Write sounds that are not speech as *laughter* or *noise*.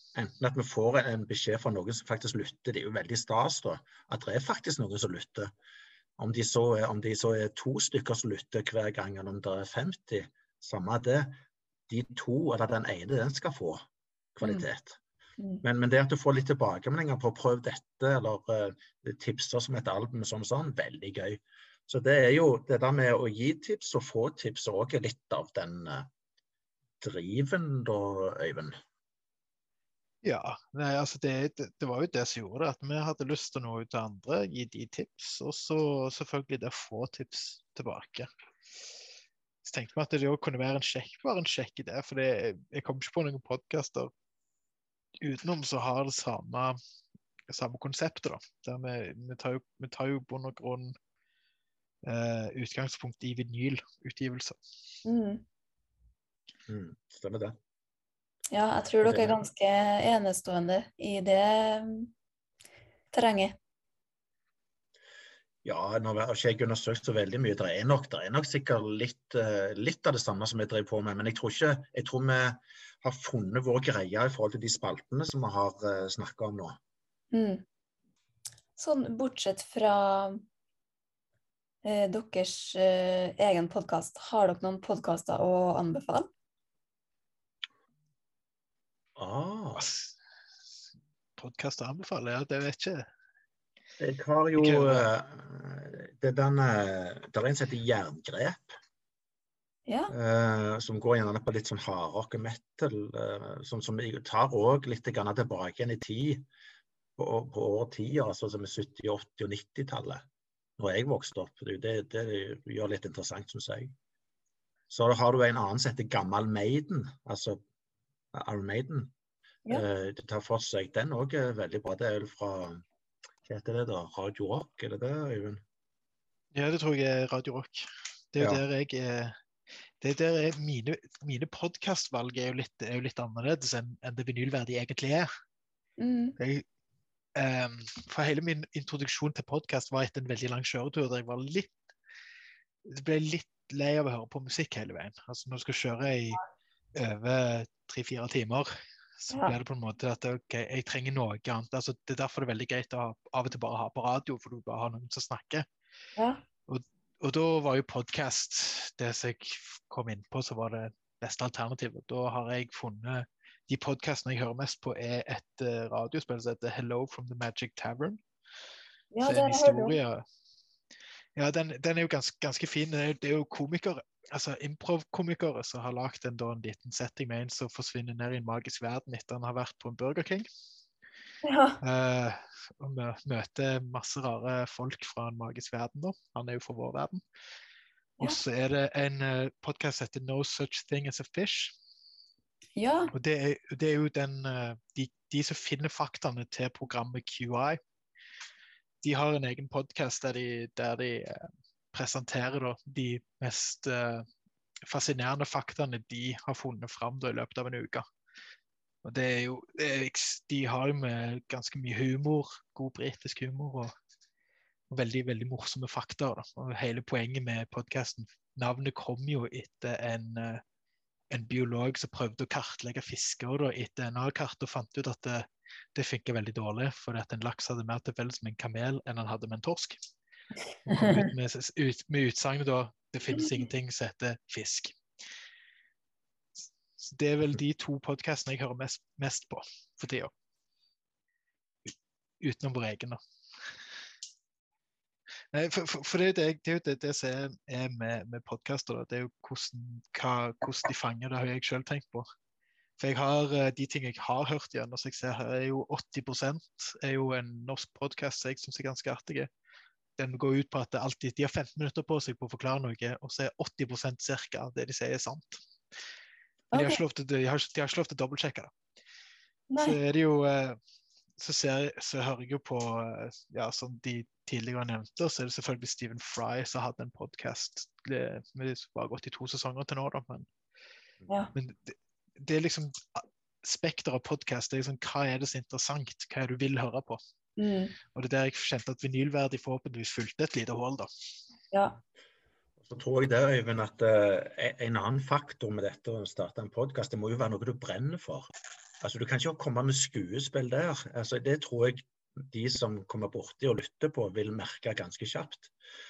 Enten at vi får en, en beskjed fra noen som faktisk lytter, det er jo veldig stas da, at det er faktisk noen som lytter. Om de, så er, om de så er to stykker som lytter hver gang, eller om det er 50, samme det. De to, eller den ene, den skal få kvalitet. Mm. Men, men det at du får litt tilbakemeldinger på å prøve dette, eller uh, tipser som et album, som sånn, veldig gøy. Så det er jo det der med å gi tips og få tips òg er litt av den uh, driven, da, Øyvind. Ja, nei, altså det, det, det var jo det som gjorde det. At vi hadde lyst til å nå ut til andre, gi de tips, og så selvfølgelig det å få tips tilbake. Så tenkte vi at det òg kunne være en kjekk, bare en kjekk idé, for det, jeg kom ikke på noen podkaster utenom som har det samme, samme konseptet. da. Der vi, vi, tar jo, vi tar jo bunn og grunn eh, utgangspunkt i vinylutgivelser. Mm. Mm, stemmer det. Ja, jeg tror dere er ganske enestående i det mm, terrenget. Ja, nå har ikke jeg undersøkt så veldig mye. Det er nok, det er nok sikkert litt, eh, litt, av det samme som jeg driver på med. Men jeg tror, ikke, jeg tror vi har funnet vår greie i forhold til de spaltene som vi har eh, snakka om nå. Mm. Sånn bortsett fra eh, deres eh, egen podkast, har dere noen podkaster å anbefale? Ah. Podkast å anbefale? Ja, det vet jeg ikke. Jeg har jo uh, det, er denne, det er en som heter Jerngrep. Ja. Uh, som går gjerne på litt sånn hardrock og metal. Uh, som, som tar òg litt tilbake igjen i tid. På, på årtier, altså som er 70-, 80- og 90-tallet. Når jeg vokste opp. Det, det, det gjør litt interessant, syns jeg. Så har du en annen som heter Gammal Maiden. Altså Iron Maiden. Ja. Uh, det tar for seg Den òg veldig bra. Det er vel fra Hva heter det, da? Radio Rock, er det det, Øyvind? Ja, det tror jeg er Radio Rock. Det er jo ja. der jeg er det er der jeg, Mine, mine podkastvalg er, er, jo litt annerledes enn, enn det vinylverdige egentlig er. Mm. Jeg, um, for hele min introduksjon til podkast var etter en veldig lang kjøretur der jeg var litt ble litt lei av å høre på musikk hele veien. Altså Når du skal kjøre i over tre-fire timer, så blir det på en måte at ok, jeg trenger noe annet. Altså, det er derfor det er veldig greit å ha, av og til bare ha på radio, for du bare har noen som snakker. Ja. Og, og, da var jo podkast det som jeg kom inn på, så var det beste alternativet. Da har jeg funnet De podkastene jeg hører mest på, er et uh, radiospill som heter 'Hello from the Magic Tavern'. Ja, det er en historie. Ja, den, den, er jo ganske, ganske fin. Det er jo komikere altså improv-komikere som har lagd en, en, liten setting med en som forsvinner ned i en magisk verden etter han har vært på en Burger King. Ja. Uh, og møter masse rare folk fra en magisk verden. da. Han er jo fra vår verden. Og så er det en uh, eh, podkast som heter No Such Thing As A Fish. Ja. Og det er, det er jo den uh, de, de, som finner faktaene til programmet QI, de har en egen podkast der de, der de uh, presenterer da, de mest uh, fascinerende faktaene de har funnet fram da, i løpet av en uke. Og det er jo, det er, De har jo med ganske mye humor, god britisk humor og, og, veldig veldig morsomme fakta. Da. Og hele poenget med podkasten Navnet kom jo etter en, uh, en biolog som prøvde å kartlegge fisker da, etter DNA-kart, og fant ut at det, det funker veldig dårlig, fordi at en laks hadde mer til felles med en kamel enn han hadde med en torsk. Med, *laughs* ut, med utsagnet da det finnes ingenting som heter fisk. Så Det er vel de to podkastene jeg hører mest, mest på for tida. Utenom vår egen, da. For, for, for, det, det, det, det, det som er med, med podkaster, det er jo hvordan, hva, hvordan, de fanger det, har jeg sjøl tenkt på. For jeg har eh, de ting jeg har hørt gjennom, som jeg ser her er jo 80% er jo en norsk podkast som jeg syns er ganske artig den går ut på at alltid, de har 15 minutter på seg på å forklare noe, og så er 80 ca. det de sier, er sant. Men okay. de, har ikke lov til, de, har, de har ikke lov til å dobbeltsjekke det. Så er det jo eh, så, ser, så hører jeg jo på eh, ja, som de tidligere nevnte, så er det selvfølgelig Stephen Fry som hadde en podkast. med bare gått i to sesonger til nå, da, men, ja. men det, det, er liksom Spekter av podkast. Liksom, hva er det så interessant? Hva er det du vil høre på? Mm. Og det er der jeg kjente at vinylverdig forhåpentligvis fulgte et lite hull, da. Ja. Så tror jeg det, Øyvind, at uh, en annen faktor med dette å starte en podkast, det må jo være noe du brenner for. Altså, Du kan ikke komme med skuespill der. Altså, det tror jeg de som kommer borti og lytter på, vil merke ganske kjapt.